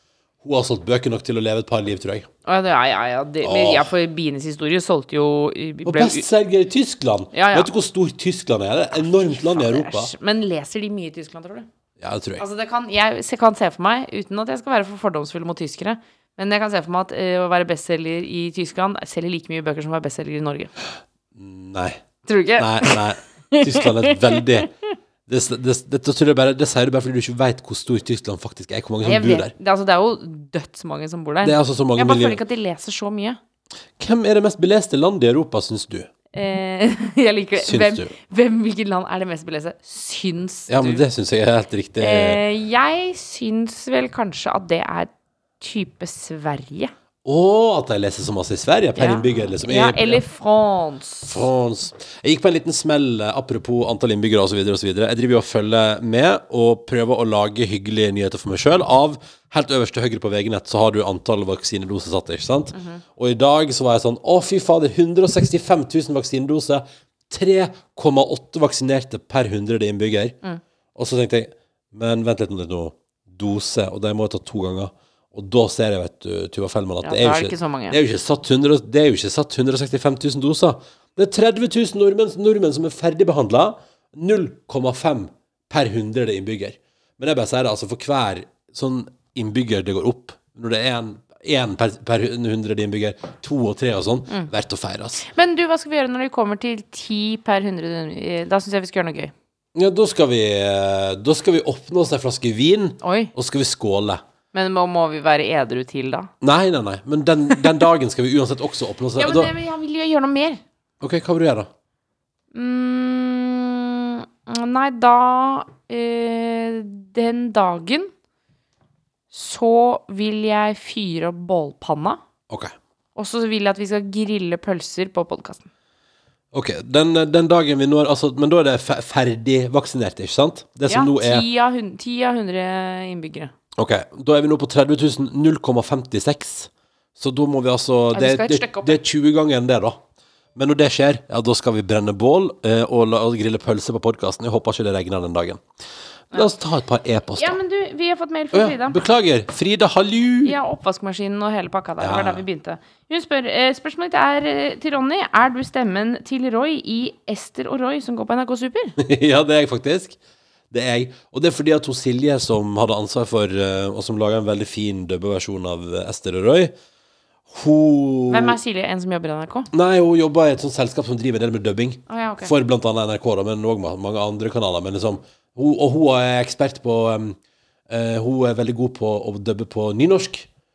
Hun har solgt bøker nok til å leve et par liv, tror jeg. ja, ja. ja, Det, men, Åh. ja for bienes historie solgte jo ble, Og bestselger i Tyskland. Ja, ja. Vet du hvor stort Tyskland er? Det er et enormt land i Europa. Æsj, Men leser de mye i Tyskland, tror du? Ja, det tror jeg. Altså, det kan, jeg se- kan se for meg, uten at jeg skal være for fordomsfull mot tyskere, men jeg kan se for meg at eh, å være bestselger i Tyskland selger like mye bøker som å være bestselger i Norge. Nei. Tror du ikke? Nei, nei. Tyskland er et veldig det, det, det, dette tror jeg bare, det sier du bare fordi du ikke vet hvor stor Tyskland faktisk er. Hvor mange Jeg som bor vet, der. det, er altså, det er jo dødsmange som bor der. Det er altså så mange jeg bare føler millioner. ikke at de leser så mye. Hvem er det mest beleste landet i Europa, syns du? Eh, jeg liker det. Syns Hvem, du? hvem, hvilket land er det mest beleste? Syns Ja, men du? Det syns jeg er helt riktig. Eh, jeg syns vel kanskje at det er type Sverige. Å, at de leser så masse i Sverige per Ja. innbygger, liksom. Ja, Jeg- eller France. France. Jeg gikk på en liten smell eh, apropos antall innbyggere osv. Jeg driver jo og følger med og prøver å lage hyggelige nyheter for meg sjøl. Av helt øverst til høyre på VG-nett så har du antall vaksinedoser satt. ikke sant? Mhm. Og i dag så var jeg sånn Å, fy fader. 165 000 vaksinedoser. 3,8 vaksinerte per 100 innbygger. Mm. Og så tenkte jeg Men vent litt nå, litt nå. Dose. Og de må jeg ta to ganger. Og da ser jeg, vet du, Tuva Fellmann, at Ja, det er jo da er det ikke så mange. det er jo ikke satt, 100, det er jo ikke satt 165 000 doser. Det er 30 000 nordmenn, nordmenn som er ferdigbehandla. 0,5 per 100 innbygger. Men jeg bare sier det, altså for hver sånn innbygger det går opp Når det er én per, per 100 innbygger, to og tre og sånn, Mm. verdt å feire, altså. Men du, hva skal vi gjøre når det kommer til 10 per 100? Eh, Da syns jeg vi skal gjøre noe gøy. Ja, da skal vi Da skal vi åpne oss ei flaske vin, Oi. og så skal vi skåle. Men må, må vi være edru til da? Nei, nei, nei. Men den, den dagen skal vi uansett også oppnå oss. Ja, men Da- jeg, jeg vil jo gjøre noe mer. OK, hva vil du gjøre, da? Mm, nei, da eh, Den dagen så vil jeg fyre opp bålpanna. OK. Og så vil jeg at vi skal grille pølser på podkasten. Ok, den, den dagen vi når altså, Men da er det fe- ferdig vaksinert, ikke sant? Det Ja, som nå er ti av hun- ti av 100 innbyggere. Ok, da er vi nå på 30 0,56 Så da må vi altså Ja, vi det, skal et det, stykke opp, det er 20 ganger enn det da Men når det skjer, ja da skal vi brenne bål eh, Og, la, og grille pølse på podcasten Jeg håper ikke det regner den dagen La oss ta et par e-poster Ja, men du, vi har fått mail Å fra ja, Frida. Beklager, Frida, hallo Ja, oppvaskmaskinen og hele pakka der. Det Ja, var ja. der vi begynte. Hun spør, eh, spørsmålet ditt er eh, til Ronny. Er du stemmen til Roy i Ester og Roy som går på NRK Super? ja, det er jeg faktisk. Det er jeg. Og det er fordi at hun Silje, som hadde ansvar for eh, Og som laga en veldig fin dubbeversjon av eh, Ester og Roy, hun Hvem er Silje? En som jobber i NRK? Nei, hun jobber i et sånt selskap som driver en del med dubbing. Å ja, ok. For blant annet NRK, da, men òg mange andre kanaler. Men liksom, hun, og hun er ekspert på um, eh, Hun er veldig god på å dubbe på nynorsk.